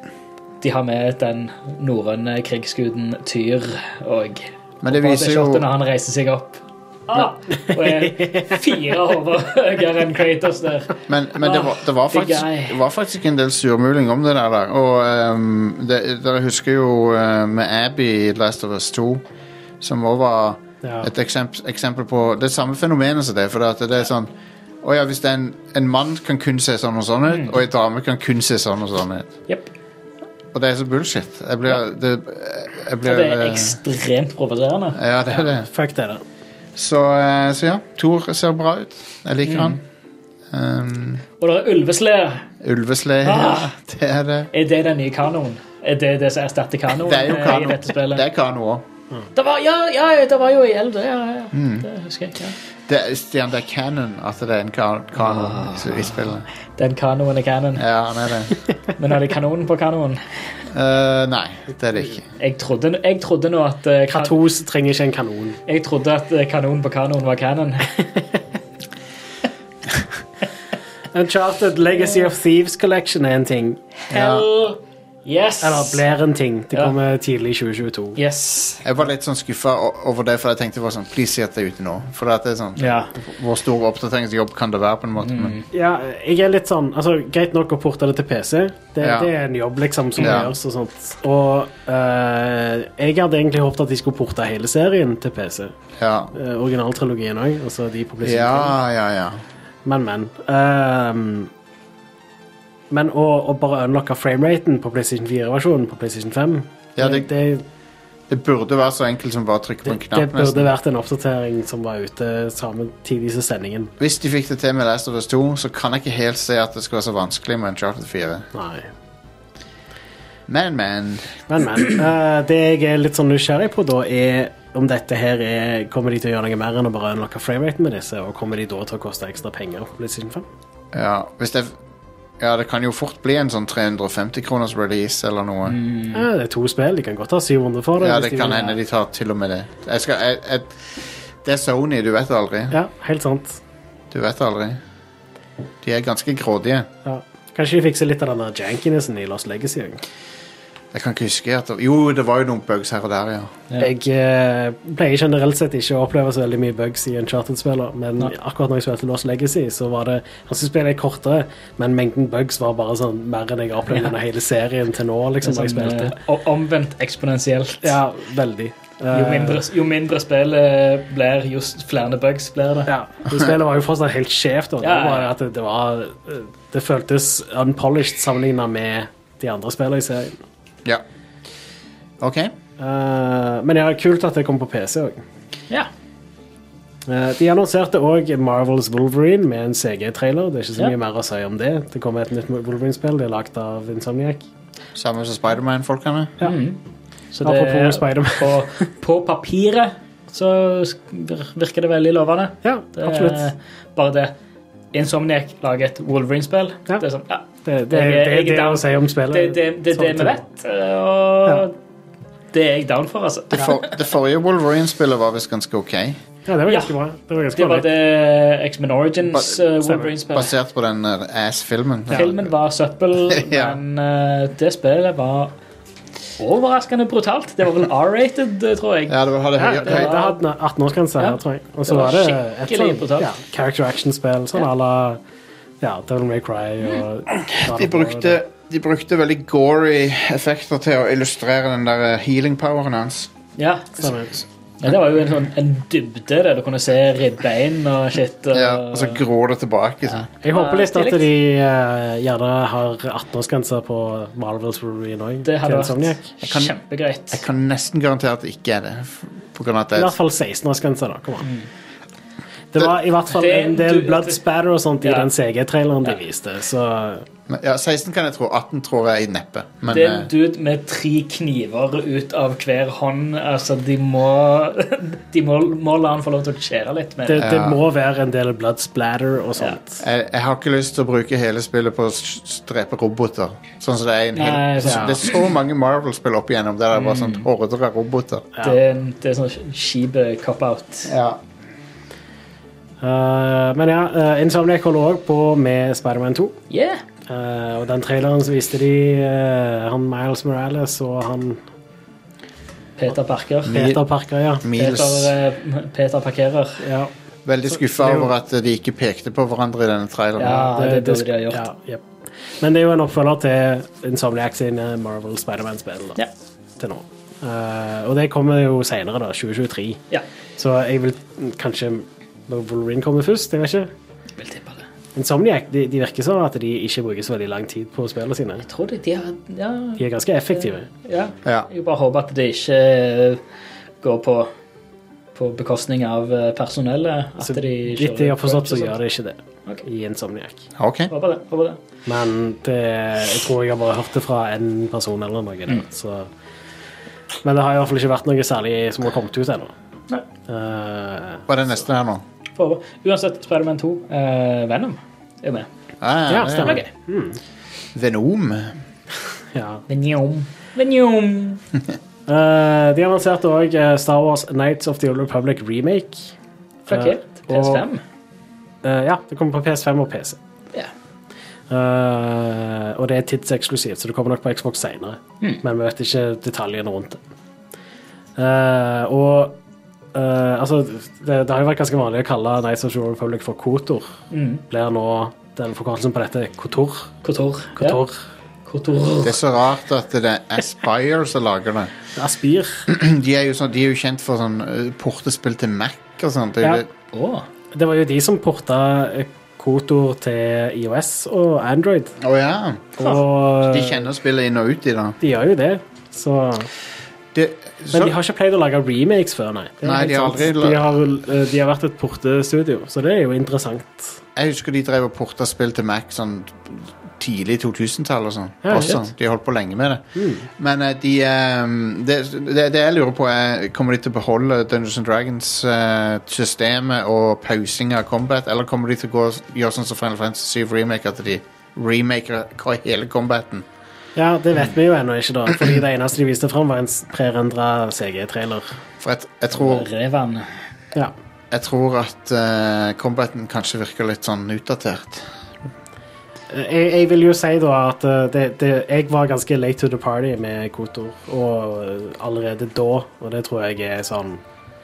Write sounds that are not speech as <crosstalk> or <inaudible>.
de har med den norrøne krigsguden Tyr og Men det og bare viser jo- shotet Når han reiser seg opp. Ah, og er fire hoder høyere enn Kratos der. Men, men det, var, det, var Big faktisk, guy. det var faktisk en del surmuling om det der. da. Og ehm, det, Dere husker jo eh, med Abby i Last of Us 2, som også var Ja. et eksempel, eksempel på det samme fenomenet som det. For at det er sånn å ja, hvis det er en, en mann kan kun se sånn og sånn ut, Mm. og en dame kan kun se sånn og sånn ut. Jep. Og det er så bullshit. Jeg blir, det, jeg Og blir det er eh, ekstremt provoserende. Ja, det er det. Fuck det, da. Så, eh, så ja, Thor ser bra ut. Jeg Mm. liker han. Ehm, Og det er ulveslede. Ulveslede, ja. Ah. Det er det. Er det den nye kanoen? Er det det som erstatter kanoen? Det er jo eh, kano. i dette spillet? Det er Mm. kano òg. Det var, ja, ja, det var jo i elv, det. Ja, ja. Det husker jeg. Ja. Det, er- Stian, det er canon at det er en kan kano i- i spillet. Den kanoen er canon. Ja, han er det. Men er det kanonen på kanoen? Eh, nei, det er det ikke. Jeg trodde, jeg trodde nå at eh, kan, Kratos trenger ikke en kanon. Jeg trodde at eh, kanonen på kanoen var canon. Uncharted Legacy of Thieves Collection er en ting. Hell yes! Eller blir en ting. Det Ja. kommer tidlig i 2022. Yes. Jeg var litt sånn skuffa over det, for jeg tenkte det var sånn, please si at det er ute nå. For at det er sånn, Ja. Hvor stor oppdateringsjobb kan det være? på en måte men, Ja, jeg er litt sånn altså, Greit nok å porte det til PC. Det, Ja. det er en jobb liksom som Ja. gjøres og sånt. Og eh, jeg hadde egentlig håpet at de skulle porte hele serien til PC. ja. Eh, originaltrilogien òg. Altså de publiserte. ja, ja, ja. Men, men. Ehm, men å, å bare unlocke frameraten på PlayStation 4-versjonen på PlayStation 5 Ja, det- det, Det burde være så enkelt som bare å trykke på en det, det knapp. burde nesten. vært en oppdatering som var ute samme tid som sendingen. Hvis de fikk det til med Last of Us 2, så kan jeg ikke helt se at det skal være så vanskelig med en Charter 4. Nei. Men, men. Men, men. eh, det jeg er litt sånn nysgjerrig på, da, er om dette her er Kommer de til å gjøre noe mer enn å bare unlocke frameraten med disse, og kommer de da til å koste ekstra penger på PlayStation 5? Ja, hvis det Ja, det kan jo fort bli en sånn 350 kroners release eller noe. Eh, det er to spill, de kan godt ha 700 for Mm. det. Ja, hvis det de kan vil. hende de tar til og med det. Jeg skal, jeg, jeg, det er Sony, du vet aldri. Ja, helt sant. Du vet aldri. De er ganske grådige. Ja. Kanskje de fikser litt av den der jankinessen i Lost Legacy. også. Jeg kan ikke huske at Jo, det var jo noen bugs her og der, ja. Ja. Jeg eh, pleier generelt sett ikke å oppleve så veldig mye bugs i en charted-spiller, men Nei. akkurat når jeg spilte Lost Legacy, så var det Jeg synes spillet er kortere, men mengden bugs var bare sånn mer enn jeg har opplevd gjennom hele serien til nå, liksom, når jeg Sånn, spilte. eh, o- omvendt eksponentielt. Ja, veldig. Jo Eh, mindre, jo mindre spillet blir, jo s- flere bugs blir det. Ja, det spillet var jo fortsatt helt skjevt. Og det, Ja, ja, ja. var bare at det, det, var, eh, det føltes unpolished sammenlignet med de andre spillene i serien. Ja. OK. Eh, men ja, kult at det kom på PC òg. Ja. Eh, de annonserte òg Marvels Wolverine med en CG-trailer. Det er ikke så Ja. mye mer å si om det. Det kommer et nytt Wolverine-spill. Det er lagd av Insomniac. Samme som Spiderman-folkene. Ja. Mhm. Så det er Apropos Spiderman. på, på papiret så sk- vir- virker det veldig lovende. Ja, Det absolutt. er bare det. Insomniac lager et Wolverine-spill. Ja. Det er sånn, ja, Det, det, det, det, jeg er det er down. å si om spillet. det, det, det, er det vi Sånn til. vet, og det er jeg down for, altså. Det, for, det forrige Wolverine-spillet var visst ganske OK. Ja, det var Ja. ganske bra. Det var ganske Det var bra. det X-Men Origins Ba- eh, stemmer. Wolverine-spillet. Basert på den eh, ass-filmen. Filmen var <laughs> søppel, Ja. men eh, det spillet var overraskende brutalt. Det var vel R-rated, eh, tror jeg. Ja, det var, hadde Ja, høy, det det høy, hadde en 18-årsgrense her, Ja. tror jeg. Og så Det var var det et skikkelig sånn brutalt. ja, character action-spill, sånn Ja. Mm. à la ja, Devil May Cry og de, brukte, de brukte veldig gory effekter til å illustrere den der eh, healing-poweren hans. Ja. Stemmer. Ja, det var jo en, sånn, en dybde der du kunne se ribbein og shit. Og, Ja, og så gror det tilbake. sånn. Jeg håper Ja, litt at tillegg. de eh, gjerne har 18-årsgrense på Marvels Wolverine òg. det hadde Insomniac. vært kjempegreit. Jeg kan nesten garantere at det ikke er det. f- På grunn av at I det hvert er fall 16-årsgrense, da. Kom an. Det var i hvert fall Det- en del du- blood det- spatter og sånt i Ja. den CG-traileren de Ja. viste, så Men, Ja, 16 kan jeg tro. 18 tror jeg neppe. Men Det er en eh, dude med tre kniver ut av hver hånd. Altså, de må <laughs> De må, må la han få lov til å skjære litt med det, det Ja. må være en del blood splatter og sånt. jeg, jeg har ikke lyst til å bruke hele spillet på å s- s- drepe roboter. Sånn som Det er i en hel, Nei, så, ja. Det er så mange Marvel-spill opp igjennom der det er bare sånn horder av roboter. Ja. Det, er en- det er sånn skibe cop-out. Ja. Eh, men ja, uh, Insomniac holder òg på med Spiderman 2. Yeah. Eh, og den traileren så viste de eh, han Miles Morales og han Peter Parker. Peter Parker, ja. Miles. Peter, eh, Peter parkerer. ja. Veldig skuffa det er jo- over at de ikke pekte på hverandre i denne traileren. Ja, det burde de ha gjort. ja, jep. Men det er jo en oppfølger til Insomniac sine Marvel Spiderman-spill da, Ja. til nå. Eh, og det kommer jo seinere, da. 2023. Ja. Så jeg vil kanskje Wolverine kommer først. Jeg vet ikke. Jeg vil tippe det. Insomniac de, de virker sånn at de ikke bruker så veldig lang tid på spillene sine. Jeg tror de, de har Ja. De er ganske effektive. ja. Ja. Jeg bare håper at det ikke eh, går på på bekostning av eh, personellet. At Så de vidt jeg har forstått, så gjør det. de ikke det Ok. i Insomniac. Ok. Håper det. håper det. Men det, jeg tror jeg har bare hørt det fra en person eller noe. der, Så. Men det har i hvert fall ikke vært noe særlig som har kommet ut ennå. Nei. Eh, Hva er det neste her nå? Får håpe. Uansett, Spiderman 2, eh, Venom, er med. Ah, ja, det er stemmer. Ok. Venom. Ja. Venom. Venom. Eh, de annonserte òg Star Wars Nights of the Old Republic remake. Fra Eh, Kate. PS5. Eh, ja, det kommer på PS5 og PC. Ja. Eh, og det er tidseksklusivt, så det kommer nok på Xbox senere. Men vi vet ikke detaljene rundt det. Eh, og eh, altså, det, det har jo vært ganske vanlig å kalle Nights of the Old Republic for Kotor. Mm. Blir nå den forkortelsen på dette Kotor. Kotor. Kotor. Ja. Kotor. Det er så rart at det er Aspire som lager det. Aspir. De er jo, sånn, de er jo kjent for sånn eh, portespill til Mac og sånt. Det er jo Ja. det- Åh. Det var jo de som porta eh, Kotor til IOS og Android. Å ja. Og eh, De kjenner spillet inn og ut i det. de gjør jo det. Så det så, Men de har ikke pleid å lage remakes før, nei. Det er Nei, helt de har sant. aldri la- de, har, eh, de har vært et portestudio, så det er jo interessant. Jeg husker de drev og porta spill til Mac sånn tidlig 2000-tall og sånn. Ja, Også. shit. De holdt på lenge med det. Men eh, de eh, det, det, det jeg lurer på, er kommer de til å beholde Dungeons and Dragons-systemet og pausing av combat, eller kommer de til å gå, gjøre sånn som Final Fantasy 7 Remake, at de remaker hva- hele combaten? Ja, det vet vi jo ennå ikke, da. Fordi det eneste de viste fram, var en s- prerendra CG-trailer. For jeg, jeg, tror, Revan. Ja. jeg tror at eh, combaten kanskje virker litt sånn utdatert. Jeg, jeg vil jo si da at eh, det, det, jeg var ganske late to the party med Kotor, og eh, allerede da, og det tror jeg er sånn